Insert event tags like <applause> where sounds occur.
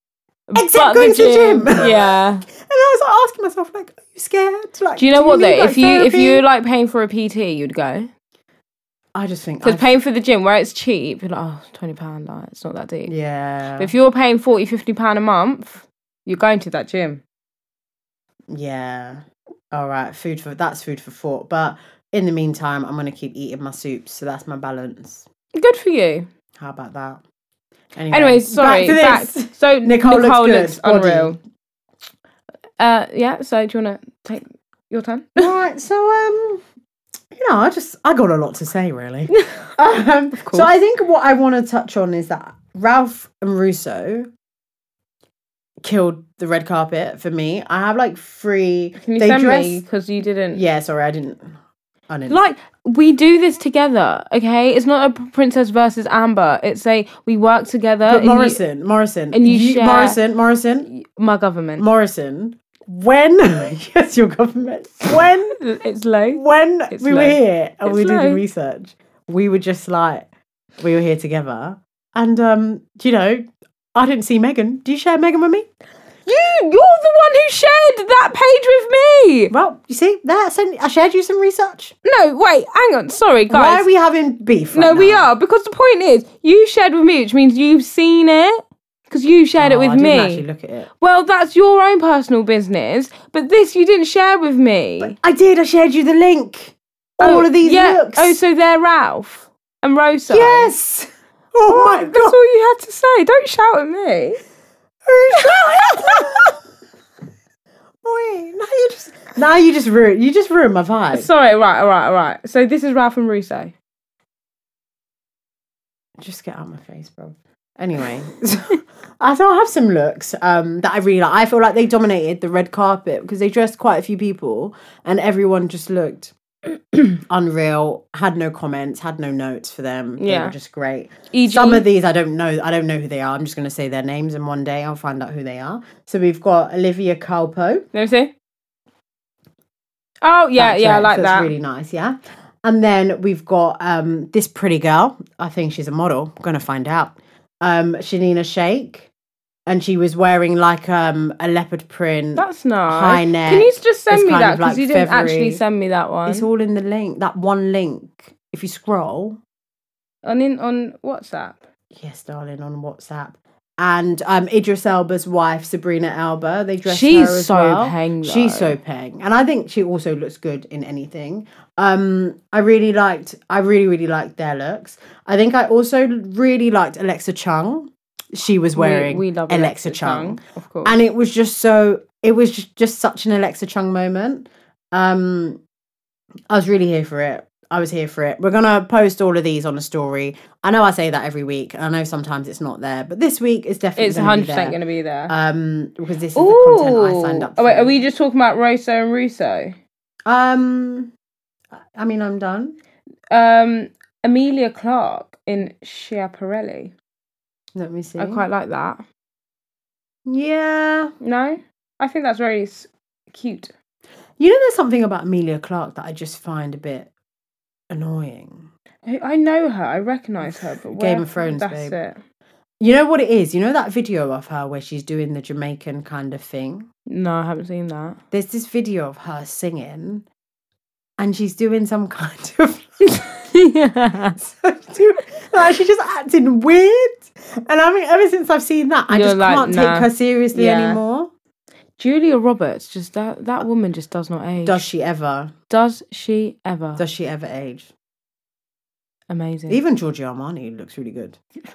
Except But going to the gym. <laughs> yeah. And I was like asking myself, like, are you scared? Like, Do you know what though? need, like, if you if you therapy? were, like paying for a PT, you'd go. I just think, I, Because paying for the gym where it's cheap, you're like, oh, 20 pound, like it's not that deep. yeah, But if you're paying 40, 50 pound a month, you're going to that gym. Yeah. All right. Food for that's food for thought. But in the meantime, I'm gonna keep eating my soups. So that's my balance. Good for you. How about that? Anyway, Anyway, sorry. Back this. So Nicole <laughs> looks Nicole, good, looks, body. unreal. Uh, yeah. So do you want to take your <laughs> turn? All <laughs> right. So um, you know, I just I got a lot to say <laughs> really. um, so I think what I want to touch on is that Ralph and Russo killed the red carpet for me. I have like three. Can you they send dress. me because you didn't? Yeah. Sorry, I didn't. I don't know. Like we do this together, okay? It's not a princess versus Amber. It's a we work together. But and you- Morrison, Morrison, uh, and you share- Morrison, Morrison, my government. Morrison. When <laughs> yes, your government. When <laughs> it's low. when It's we low. were here and It's we did low. the research, we were just like we were here together, and um, you know, I didn't see Megan. Do you share Megan with me? You, you're the one who shared that page with me. Well, you see, that's an, I shared you some research. No, wait, hang on. Sorry, guys. Why are we having beef? no, right we now? are because the point is you shared with me, which means you've seen it because you shared Oh, it with I me. didn't actually look at it. Well, that's your own personal business, but this you didn't share with me. I did. I shared you the link. All Oh, of these yeah. looks. Oh, so they're Ralph and Rosa. yes. Oh my god. That's all you had to say. Don't shout at me. Wait, now you just now you just ruined you just ruined my vibe. Sorry, right, all right, all right. So this is Ralph and Russo. just get out of my face, bro. Anyway, <laughs> I thought I have some looks um, that I really like. I feel like they dominated the red carpet because they dressed quite a few people, and everyone just looked <clears throat> unreal. Had no comments, had no notes for them. they Yeah. were just great. E.g. Some of these I don't know. I don't know who they are. I'm just going to say their names, and one day I'll find out who they are. So we've got Olivia Calpo. Let me see. Oh yeah, That's yeah, I right. like So that. It's really nice, yeah. And then we've got um, this pretty girl. I think she's a model. Going to find out. Um, Shanina Shake, and she was wearing like um, a leopard print. That's nice. High neck. Can you just send It's me kind that? of Because like you didn't actually feathery. send me that one. It's all in the link. That one link. If you scroll, on in on WhatsApp. yes, darling, on WhatsApp. And um, Idris Elba's wife, Sabrina Elba, they dressed She's her as so well. peng, She's though. so peng, and I think she also looks good in anything. Um, I really liked. I really really liked their looks. I think I also really liked Alexa Chung. She was wearing we love Alexa Chung, of course. and it was just so. It was just, just such an Alexa Chung moment. Um, I was really here for it. I was here for it. We're gonna post all of these on a story. I know I say that every week. and I know sometimes it's not there, but this week is definitely It's gonna be hundred percent there. going to be there. um because this is Ooh. the content I signed up. For. Oh, wait, are we just talking about Rosso and Russo? Um, I mean, I'm done. Um, Amelia Clark in Schiaparelli. Let me see. I quite like that. Yeah, No, I think that's very s- cute. you know, there's something about Amelia Clark that I just find a bit annoying. I I know her. I recognise her. But where- Game of Thrones, That's babe. it. You know what it is? You know that video of her where she's doing the Jamaican kind of thing. No, I haven't seen <laughs> that. There's this video of her singing, and she's doing some <laughs> kind of. yes. like she's just acting weird, and I mean, ever since I've seen that, I You're just like, can't nah. take her seriously Yeah. anymore. Julia Roberts just that that woman just does not age. Does she ever? Does she ever? Does she ever age? Amazing. Even Giorgio Armani looks really good.